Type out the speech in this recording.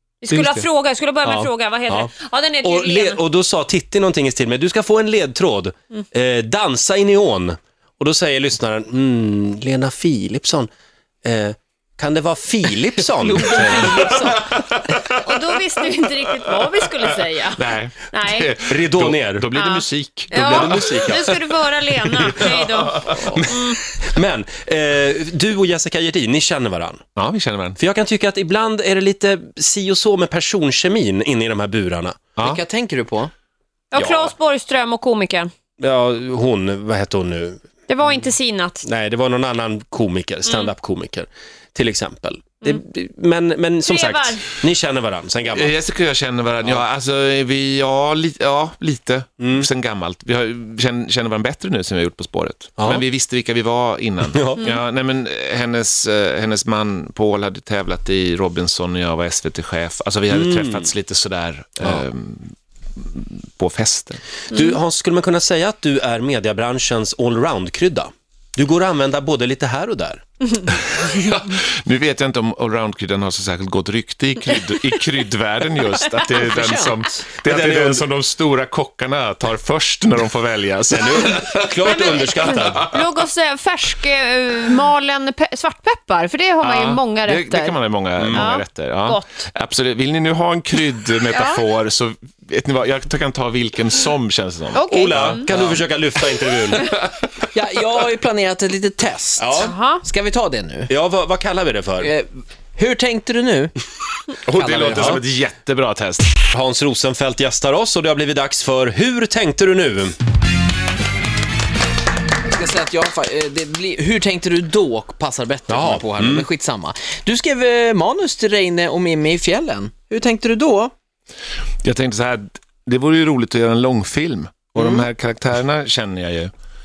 Vi skulle Just ha det. fråga, jag skulle börja med Ja. fråga, vad heter Ja. det? Ja, den heter Och, ju le, Lena. och då sa Titti någonting i stil med, du ska få en ledtråd. Eh, dansa i neon. Och då säger lyssnaren, mm, Lena Philipsson. Eh, kan det vara Philipsson? Eh, Och då visste vi inte riktigt vad vi skulle säga. Nej. Nej. Det- Ridå då, ner. Då blir det Ja. musik. Då Ja, blir det musik. nu ska du vara Lena. Hej då. Men eh, du och Jessica Jedin, ni känner varann. Ja, vi känner varandra. För jag kan tycka att ibland är det lite si och så med personkemin inne i de här burarna. Ja. Vilka tänker du på? Ja, Claes Borgström och komikern. Ja, hon, vad hette hon nu? Det var inte sinat. Nej, det var någon annan Mm. komiker, stand-up-komiker, till exempel. Det, men, men som Trevar. sagt, ni känner varann sen Eh, gammalt. Jessica och jag känner varandra, ja, alltså, vi, ja, li, ja lite, Mm. sen gammalt. Vi har, känner, känner varandra bättre nu sen vi har gjort På spåret. Ja. Men vi visste vilka vi var innan. Ja. Mm. Ja, nej, men, eh, hennes, eh, hennes man Paul hade tävlat i Robinson när jag var SVT-chef. Alltså, vi hade Mm. träffats lite sådär ehm, på festen. Du, Hans, skulle man kunna säga att du är mediebranschens allround-krydda? Du går att använda både lite här och där. Ja, nu vet jag inte om allroundkryddan har så särskilt gott rykte i, krydd, i kryddvärlden just. Att det är den som, det är den den, är den und- som de stora kockarna tar först när de får välja. Så nu, Klart underskattad. Låg oss eh, färsk eh, malen pe- svartpeppar, för det har man ju många det- rätter. Mm. Det kan man ha i många, många Ja, rätter. Ja. gott. Absolut. Vill ni nu ha en kryddmetafor så vet ni vad, jag kan ta vilken som känns det som. Okej. Ola, kan du försöka lyfta intervjun? Ja, jag har ju planerat ett litet test. Ja. Jaha. Ska vi ta det nu? Ja, vad, vad kallar vi det för? Eh, Hur tänkte du nu? Och det Kallar vi låter det. som ett jättebra test. Hans Rosenfeldt gästar oss och det har blivit dags för Hur tänkte du nu? Jag ska säga att jag, fa- eh, det blir, hur tänkte du då passar bättre Ja, kommer jag på här nu, men skitsamma. Du skrev eh, manus till Reine och Mimmi i fjällen. Hur tänkte du då? Jag tänkte så här, det vore ju roligt att göra en långfilm. Och Mm. de här karaktärerna känner jag ju.